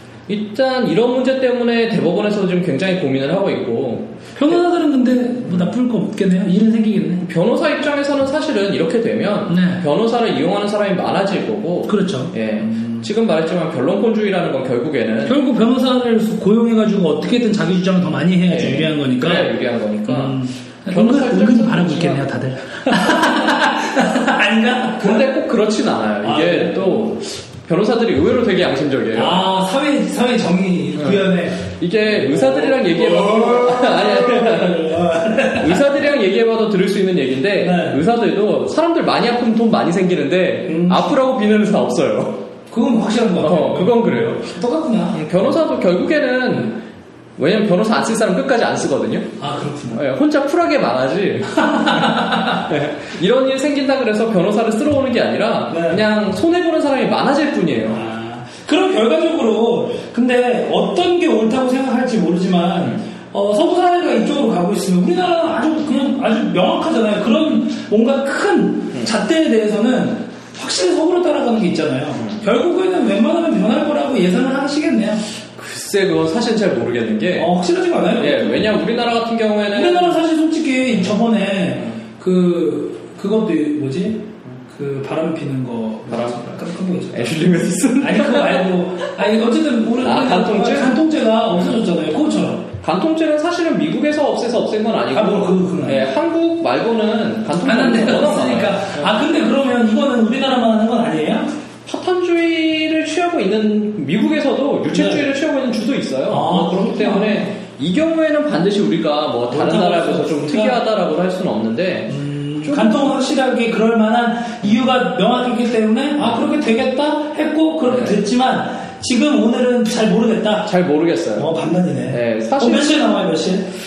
일단 이런 문제 때문에 대법원에서 지금 굉장히 고민을 하고 있고 변호사들은 근데 뭐 나쁠 거 없겠네요. 일은 생기겠네. 변호사 입장에서는 사실은 이렇게 되면 네. 변호사를 이용하는 사람이 많아질 거고 그렇죠. 예, 지금 말했지만 변론권주의라는 건 결국에는 결국 변호사를 고용해가지고 어떻게든 자기 주장을 더 많이 해야지 예, 유리한 거니까. 그래야 유리한 거니까. 음, 그렇죠. 변호사 은근, 은근 입장에서는 바라고 그렇지만- 있겠네요, 다들. 아닌가? 근데 꼭 그렇진 않아요. 아, 이게 네. 또 변호사들이 의외로 되게 양심적이에요. 아, 사회, 사회 정의 구현에. 이게 의사들이랑 어. 얘기해봐도 아니, 아니, 어. 아니. 의사들이랑 얘기해봐도 들을 수 있는 얘기인데 네. 의사들도 사람들 많이 아프면 돈 많이 생기는데 음. 아프라고 비는 의사 없어요. 그건 확실한 것 같아요. 어, 그건 그래요. 똑같구나. 음, 변호사도 결국에는 왜냐면 변호사 안 쓸 사람 끝까지 안 쓰거든요. 아, 그렇구나. 예, 혼자 쿨하게 말하지. 예, 이런 일 생긴다 그래서 변호사를 쓰러 오는 게 아니라 네. 그냥 손해 보는 사람이 많아질 뿐이에요. 아, 그럼 결과적으로 근데 어떤 게 옳다고 생각할지 모르지만 어, 서구 사회가 이쪽으로 가고 있으면 우리나라는 아주 그냥 아주 명확하잖아요. 그런 뭔가 음. 큰 잣대에 대해서는 확실히 서구로 따라가는 게 있잖아요. 음. 결국에는 웬만하면 변할 거라고 예상을 하시겠네요. 글쎄 그건 사실 잘 모르겠는 게 어, 확실하지가 않아요. 예, 왜냐 면 우리나라 같은 경우에는 우리나라 사실 솔직히 저번에 음. 그 그것도 뭐지 그 바람 피는 거 바람 깜깜이 있죠. 애슐리 메디슨 아니 그거 말고 아니 어쨌든 우리 아, 간통죄? 간통죄가 없어졌잖아요 그거처럼 간통죄는 사실은 미국에서 없애서 없앤 건 아니고 아, 뭐, 그건 그건 예, 한국 말고는 안한 간통죄는 데가 워낙 없으니까 많아요. 아 근데 그러면 이거는 우리나라만 하는 건 아니에요? 파탄주의를 취하고 있는 미국에서도 유책주의를 취하고 있는 주도 있어요. 네. 아, 그렇구나. 그렇기 때문에 이 경우에는 반드시 우리가 뭐 다른 그렇다고 나라에 할수 비해서 없으니까. 좀 음. 특이하다라고 할 수는 없는데 좀- 간통은 확실하게 그럴 만한 이유가 명확했기 때문에 아 그렇게 되겠다 했고 그렇게 네. 됐지만 지금 오늘은 잘 모르겠다 잘 모르겠어요. 어 반반이네 네, 사실- 어, 몇 시에 나와요 몇 시에?